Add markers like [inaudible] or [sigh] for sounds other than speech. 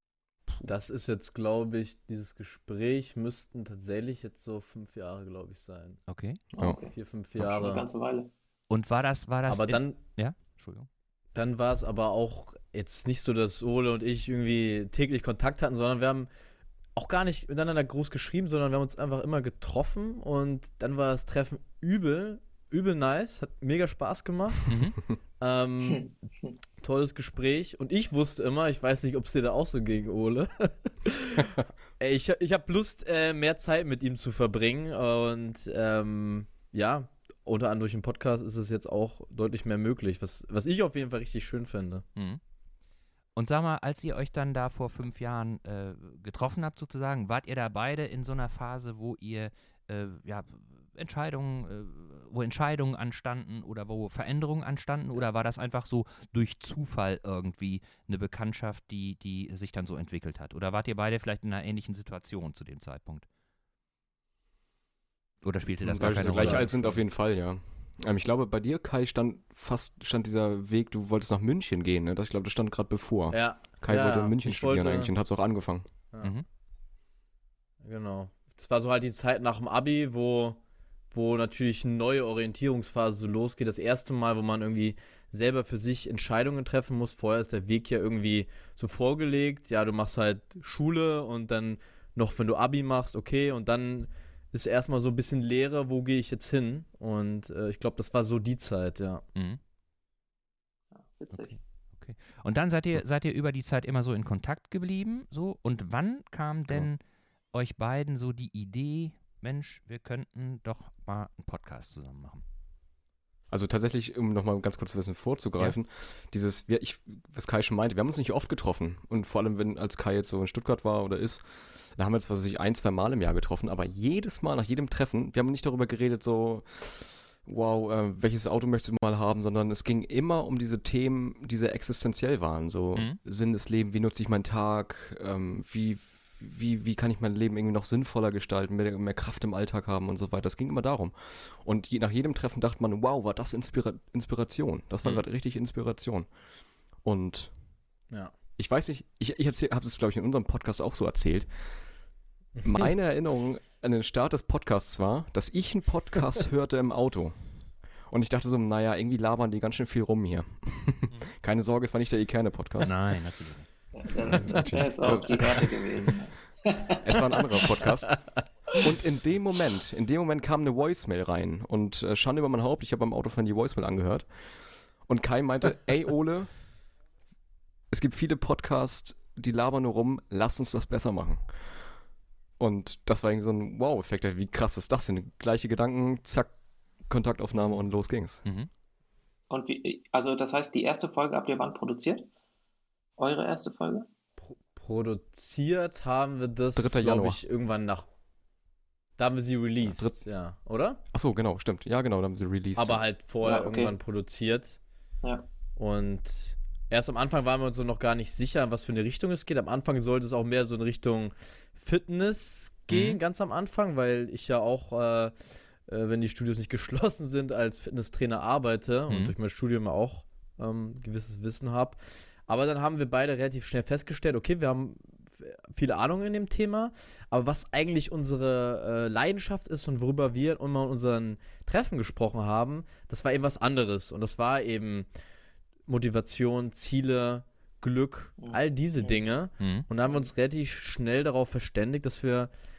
Das ist jetzt, glaube ich, dieses Gespräch müssten tatsächlich jetzt so fünf Jahre, glaube ich, sein. Okay. Ja. okay. Vier, fünf Schon eine Jahre. ganze Weile. Und war das, war das. Aber in- dann, Ja, Entschuldigung. dann war es aber auch jetzt nicht so, dass Ole und ich irgendwie täglich Kontakt hatten, sondern wir haben auch gar nicht miteinander groß geschrieben, sondern wir haben uns einfach immer getroffen und dann war das Treffen übel, übel nice, hat mega Spaß gemacht. Mhm. [laughs] Ähm, tolles Gespräch und ich wusste immer, ich weiß nicht, ob es dir da auch so ging, Ole. [laughs] Ich ich habe Lust, äh, mehr Zeit mit ihm zu verbringen und ähm, ja, unter anderem durch den Podcast ist es jetzt auch deutlich mehr möglich, was, was ich auf jeden Fall richtig schön finde. Mhm. Und sag mal, als ihr euch dann da vor fünf Jahren äh, getroffen habt, sozusagen, wart ihr da beide in so einer Phase, wo ihr äh, ja, Entscheidungen, äh, wo Entscheidungen anstanden oder wo Veränderungen anstanden? Oder war das einfach so durch Zufall irgendwie eine Bekanntschaft, die, die sich dann so entwickelt hat? Oder wart ihr beide vielleicht in einer ähnlichen Situation zu dem Zeitpunkt? Oder spielte das gar keine wir gleich Rolle? alt sind, auf jeden Fall, ja. Ähm, ich glaube, bei dir, Kai, stand fast stand dieser Weg, du wolltest nach München gehen, ne? Das, ich glaube, das stand gerade bevor. Ja, Kai ja, wollte in München studieren wollte- eigentlich und hat es auch angefangen. ja. Mhm. Genau. Das war so halt die Zeit nach dem Abi, wo, wo natürlich eine neue Orientierungsphase so losgeht. Das erste Mal, wo man irgendwie selber für sich Entscheidungen treffen muss. Vorher ist der Weg ja irgendwie so vorgelegt. Ja, du machst halt Schule und dann noch, wenn du Abi machst, okay, und dann ist erstmal so ein bisschen Leere, wo gehe ich jetzt hin? Und äh, ich glaube, das war so die Zeit, ja. Mhm. Ja, witzig. Okay. Und dann seid ihr, seid ihr über die Zeit immer so in Kontakt geblieben, so? Und wann kam denn euch beiden so die Idee, Mensch, wir könnten doch mal einen Podcast zusammen machen? Also tatsächlich, um nochmal ganz kurz ein bisschen vorzugreifen, dieses, wir, ich, was Kai schon meinte, wir haben uns nicht oft getroffen. Und vor allem, wenn als Kai jetzt so in Stuttgart war oder ist, da haben wir uns, was weiß ich, ein, zwei Mal im Jahr getroffen, aber jedes Mal nach jedem Treffen, wir haben nicht darüber geredet, so, wow, äh, welches Auto möchtest du mal haben, sondern es ging immer um diese Themen, die sehr existenziell waren. So Mhm. Sinn des Lebens, wie nutze ich meinen Tag, ähm, wie, wie, wie kann ich mein Leben irgendwie noch sinnvoller gestalten, mehr, mehr Kraft im Alltag haben und so weiter. Das ging immer darum. Und je, nach jedem Treffen dachte man, wow, war das Inspira Inspiration. Das war Mhm. gerade richtig Inspiration. Und Ja. ich weiß nicht, ich, ich habe es, glaube ich, in unserem Podcast auch so erzählt. Meine [laughs] Erinnerung an den Start des Podcasts war, dass ich einen Podcast [laughs] hörte im Auto. Und ich dachte so, naja, irgendwie labern die ganz schön viel rum hier. [laughs] Keine Sorge, es war nicht der Ikerne-Podcast. Nein, natürlich nicht. Das wäre jetzt auch die Härte gewesen. [laughs] Es war ein anderer Podcast. Und in dem Moment, in dem Moment kam eine Voicemail rein. Und äh, Schande über mein Haupt, ich habe beim Autofahren die Voicemail angehört. Und Kai meinte, [laughs] ey Ole, es gibt viele Podcasts, die labern nur rum, lass uns das besser machen. Und das war irgendwie so ein Wow-Effekt. Wie krass ist das denn? Gleiche Gedanken, zack, Kontaktaufnahme und los ging's. Mhm. Und wie, also das heißt, die erste Folge habt ihr wann produziert? Eure erste Folge? Pro produziert haben wir das, 3. glaube ich, irgendwann nach. Da haben wir sie released, Dritt- ja, oder? Achso, genau, stimmt. Ja, genau, da haben sie released. Aber halt vorher Ja, okay. irgendwann produziert. Ja. Und erst am Anfang waren wir uns so noch gar nicht sicher, in was für eine Richtung es geht. Am Anfang sollte es auch mehr so in Richtung Fitness gehen, Mhm. ganz am Anfang, weil ich ja auch, äh, äh, wenn die Studios nicht [laughs] geschlossen sind, als Fitnesstrainer arbeite Mhm. und durch mein Studium auch ähm, gewisses Wissen habe. Aber dann haben wir beide relativ schnell festgestellt, okay, wir haben viele Ahnung in dem Thema, aber was eigentlich unsere äh, Leidenschaft ist und worüber wir immer in unseren Treffen gesprochen haben, das war eben was anderes. Und das war eben Motivation, Ziele, Glück, Mhm. all diese Mhm. Dinge. Mhm. Und da haben wir uns relativ schnell darauf verständigt, dass wir